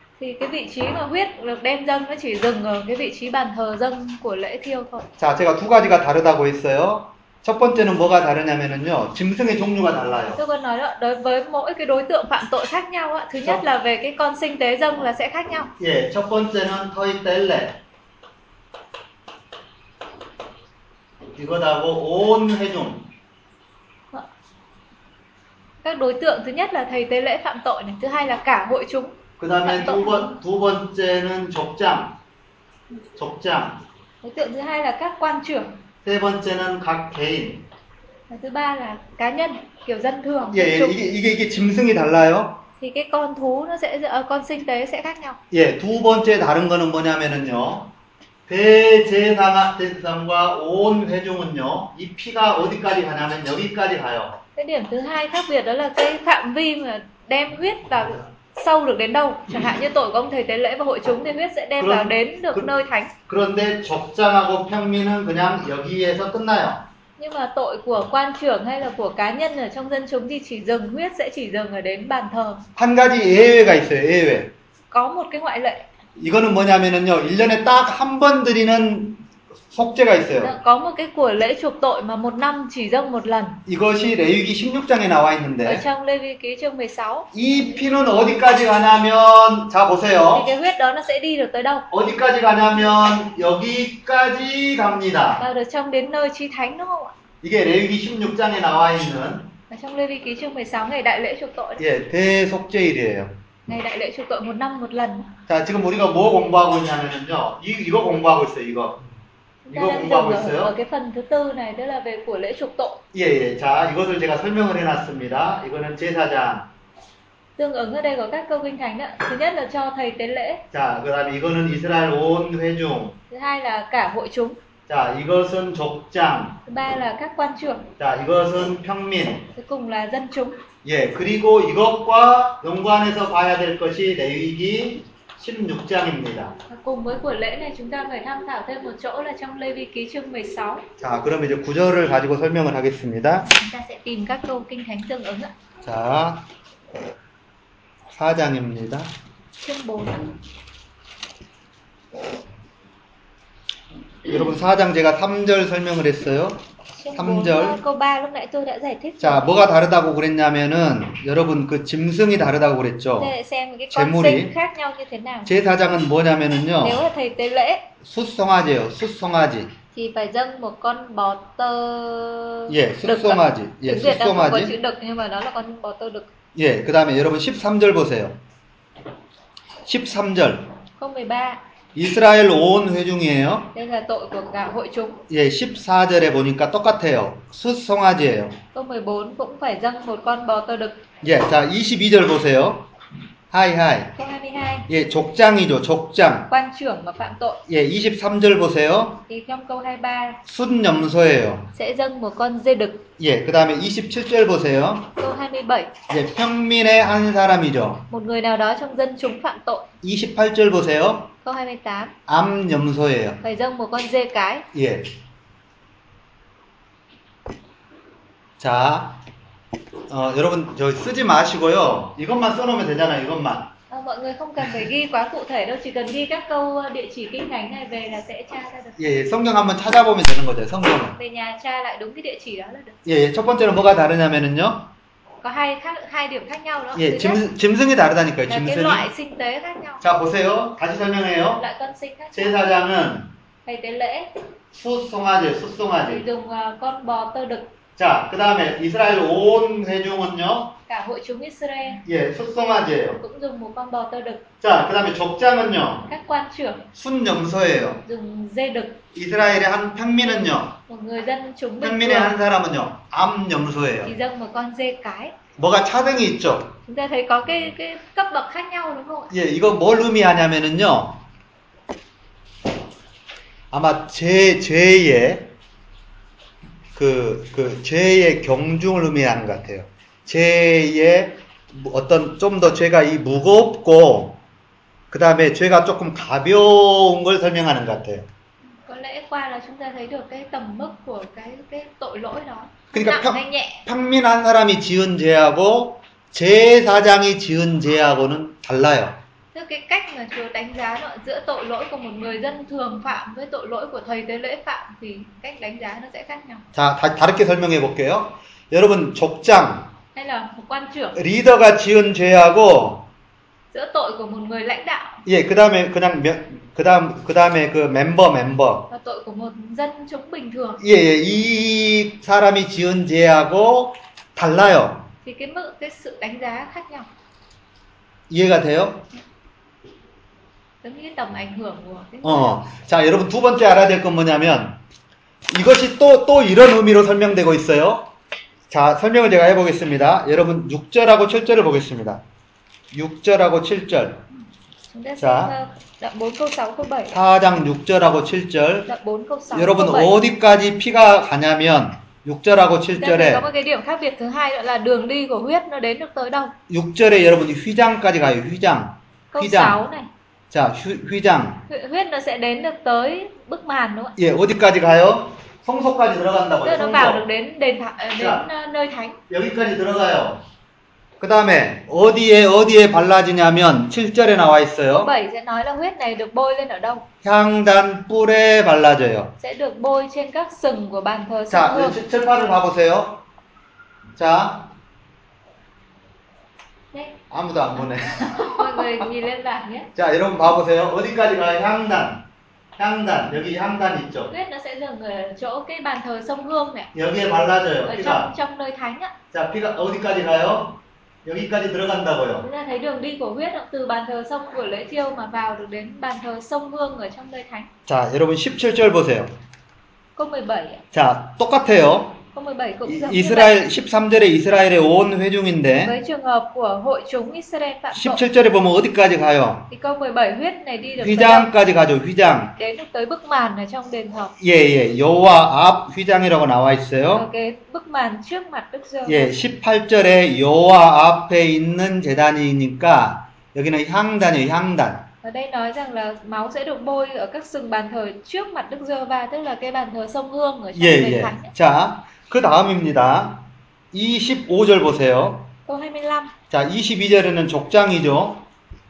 thì cái vị trí mà huyết được đem dâng nó chỉ dừng ở cái vị trí bàn thờ dâng của lễ thiêu thôi. 자, 제가 두 가지가 다르다고 했어요. 첫 번째는 뭐가 다르냐면은요 짐승의 종류가 달라요. Tôi còn nói đó, đối với mỗi cái đối tượng phạm tội khác nhau á, thứ nhất là về cái con sinh tế dâng là sẽ khác nhau. 예, 첫 번째는 터이 뗄레. 이거다고 온 회중. Các đối tượng thứ nhất là thầy tế lễ phạm tội này, thứ hai là cả hội chúng. 그 다음에 두, 번, 두 번째는 족장. 족장. Đối tượng thứ hai là các quan trưởng, 세 번째는 각 개인. và thứ ba là cá nhân kiểu dân thường 예, 예, chúng. 이게, 이게, 이게 짐승이 달라요. Thì cái con thú nó sẽ ờ, con sinh tế sẽ khác nhau. 예, 두 번째 다른 거는 뭐냐면은요. 대제사가, 대제사과 온 회중은요. 이 피가 어디까지 가냐면 여기까지 가요. Cái điểm thứ hai khác biệt đó là cái phạm vi mà đem huyết vào sâu được đến đâu. Chẳng hạn như tội của ông thầy tế lễ và hội chúng thì huyết sẽ đem vào đến được nơi thánh. 그런데 족장하고 평민은 그냥 여기에서 끝나요. Nhưng mà tội của quan trưởng hay là của cá nhân ở trong dân chúng thì chỉ dừng huyết sẽ chỉ dừng ở đến bàn thờ. 한 가지 예외가 있어요, 예외. Có một cái ngoại lệ, 이거는 뭐냐면은요, 1년에 딱 한 번 드리는 속죄가 있어요. có một cái của lễ chuộc tội mà một năm chỉ dâng một lần. 이것이 레위기 16장에 나와 Ở 있는데, trong Lê Vi Ký chương 16 이 피는 어디까지 가냐면, 자, thì 보세요. cái huyết đó nó sẽ đi được tới đâu? 어디까지 가냐면, 여기까지 갑니다. Vào được trong đến nơi chi thánh đúng không ạ? 이게 레위기 16장에 나와 있는, Ở trong Lê Vi Ký chương 16 ngày đại lễ chuộc tội, đấy. 예, 대속죄일이에요. ngày đại lễ chuộc tội một năm một lần. 자, 지금 우리가 뭐 공부하고 있냐면요, 이, 이거 공부하고 있어요, 이거. Chúng ta 이거 đang dừng 공부하고 ở, ở 있어요. cái phần thứ tư này tức là về của lễ chuộc tội. 예, 예. 자, 이것을 제가 설명을 해놨습니다. 이거는 제사장. Tương ứng ở đây có các câu kinh thánh ạ. Thứ nhất là cho thầy tế lễ, 자, 그 다음에 이거는 이스라엘 온 회중. thứ hai là cả hội chúng, 자, 이것은 족장. thứ ba là các quan trưởng, 자, 이것은 평민. cuối cùng là dân chúng. 예, 그리고 이것과 연관해서 봐야 될 것이 레위기 16장입니다. Và cùng với của lễ này chúng ta phải tham khảo thêm một chỗ là trong Lê Vi Ký chương 16 자, 그럼 이제 구절을 가지고 설명을 하겠습니다. chúng ta sẽ tìm các câu kinh thánh tương ứng ạ. 자, 4장입니다. Chương 4 ạ. 여러분, 4장 제가 3절 설명을 했어요. Chương Thăm 4 giới. câu 3 lúc nãy tôi đã giải thích. 자, 뭐가 다르다고 그랬냐면은 여러분 그 짐승이 다르다고 그랬죠. Chúng ta sẽ xem cái con Chế mô sinh Ờ. lý. khác nhau như thế nào. 제사장은 Nếu 뭐냐면은요. là thầy tế lễ 숫송아지예요. 숫송아지. thì phải dâng một con bò tơ 예, đực ạ. 숫송아지. 예, Tiếng Việt đang không có chữ 숫송아지. đực nhưng mà nó là con bò tơ đực. 예, 그다음에 여러분 13절 보세요. 13절. Câu 13. 이스라엘 온 회중이에요. đây là tội của cả hội chúng 예, 14절에 보니까 똑같아요. 숫 송아지예요. câu 14 cũng phải dâng một con bò tơ đực 예, 자 22절 보세요. 하이 하이. câu 22 예, 족장이죠. 족장. quan trưởng mà phạm tội 예, 23절 보세요. thì trong câu 23 순염소예요. sẽ dâng một con dê đực 예, 그 다음에 27절 보세요. câu 27 예, 평민의 한 사람이죠. một người nào đó trong dân chúng phạm tội 28절 보세요. câu 28 암염소예요. phải dâng một con dê cái 예. 자, 어, 여러분, 저 쓰지 마시고요. 이것만 써놓으면 되잖아요, 이것만. à, mọi người không cần phải ghi quá cụ thể đâu chỉ cần ghi các câu ờ, địa chỉ kinh thánh này về là sẽ tra ra được 예, 예, 성경 한번 찾아보면 되는 거죠, 성경은. về nhà tra lại đúng cái địa chỉ đó là được 예, 예, 첫 번째로 뭐가 다르냐면은요. có hai khác hai điểm khác nhau đó Thứ 예, nhất 짐승, 짐승이 là 다르다니까요, cái 짐승이. loại sinh tế khác nhau 자, 보세요. 다시 설명해요. loại con sinh khác nhau 제사장은 thầy tế lễ 숫송아지, thì 숫송아지. dùng ờ, con bò tơ đực 자, 그 다음에 이스라엘 온 회중은요. cả hội chúng Israel 예, 숫송아지예요. cũng dùng một con bò tơ đực 자, 그 다음에 족장은요. các quan trưởng 순염소예요. dùng dê đực 이스라엘의 한 평민은요. một người dân chúng bình 현민의 한 thường 사람은요 암염소예요. thì dâng một con dê cái 뭐가 차등이 있죠. chúng ta thấy có cái cái cấp bậc khác nhau đúng không ạ 예, 이거 뭘 의미하냐면은요. 아마 제 죄의 그, 그 죄의 경중을 의미하는 것 같아요. 죄의 무- 어떤 좀 더 죄가 이 무겁고 그 다음에 죄가 조금 가벼운 걸 설명하는 것 같아요. có lẽ qua là chúng ta thấy được cái tầm mức của cái cái tội lỗi đó Cái- cái- nặng hay nhẹ 평민한 사람이 지은 죄하고 제사장이 지은 죄하고는 달라요. tức cái cách mà Chúa đánh giá nó giữa tội lỗi của một người dân thường phạm với tội lỗi của thầy tế lễ phạm thì cách đánh giá nó sẽ khác nhau 자, 다, 다르게 설명해 볼게요. 여러분, 족장, hay là một quan trưởng 리더가 지은 죄하고, giữa tội của một người lãnh đạo 예, 그 다음에 그냥, 그 다음, 그 다음에 그 멤버, 멤버. và tội của một dân chúng bình thường 예, 예, 이 사람이 지은 죄하고 달라요. thì cái mức cái sự đánh giá khác nhau 이해가 돼요? giống như cái tầm ảnh hưởng của cái 어. 자, 여러분, 두 번째 알아야 될 건 뭐냐면, 이것이 또, 또 이런 의미로 설명되고 있어요. 자, 설명을 제가 해보겠습니다. 여러분, 6절하고 7절을 보겠습니다. 6절하고 7절. chúng ta xem Dạ. ờ, đoạn 4 câu 6 câu 7 4장 6절하고 7절. đoạn 4 câu 6 여러분 câu 7 어디까지 피가 가냐면 6절하고 Chúng ta thấy có một 7절에 cái điểm khác biệt thứ hai đó là đường đi của huyết nó đến được tới đâu 6절에 여러분 휘장까지 가요. 휘장. câu Khi rằng- 6 này 자, 휘, 장 hu- huyết nó sẽ đến được tới bức màn đúng không 예, 어디까지 가요? 성소까지 ạ tức 들어간다고요. là nó vào được 성소. đến đền thả, ờ, đến Dạ. ờ, nơi thánh 여기까지 들어가요. 그다음에 어디에 어디에 발라지냐면 7절에 나와 câu 있어요. 7 sẽ nói là huyết này được bôi lên ở đâu 향단 뿔에 발라져요. sẽ được bôi trên các sừng của bàn thờ sông 자, hương 7, 8을 봐 보세요. 자, Đấy, 아무도 안 보네. mọi người nhìn lên bảng nhé 자, 여러분 봐 보세요. 어디까지 가요? 향단. 향단. 여기 향단 있죠. huyết nó sẽ dừng ở chỗ cái bàn thờ sông hương này 여기에 발라져요. ở trong trong nơi thánh ạ 자, 피가 어디까지 가요? 여기까지 들어간다고요. chúng ta thấy đường đi của huyết nó từ bàn thờ sông của lễ thiêu mà vào được đến bàn thờ sông hương ở trong nơi thánh 자, 여러분 17절 보세요. câu 17 ạ 자, 똑같아요. câu 17 cũng 이, giống như vậy 이스라엘 13절에 이스라엘의 온 회중인데 với trường hợp của hội chúng Israel phạm tội 17절에 보면 어디까지 가요? thì câu 17 huyết này đi được tới đâu? 휘장까지 가죠. 휘장. đến được tới bức màn ở trong đền thờ 예, 예. 여호와 앞 휘장이라고 ở 나와 있어요. cái bức màn trước mặt Đức Giêsu 예, 18절에 여호와 앞에 있는 제단이니까 여기는 향단이에요. 향단. ở đây nói rằng là máu sẽ được bôi ở các sừng bàn thờ trước mặt Đức Giêsu va tức là cái bàn thờ sông Hương ở trong 예, đền 예. thánh ấy. 자, 그 다음입니다. 25절 보세요. câu 25 자, 22절에는 족장이죠.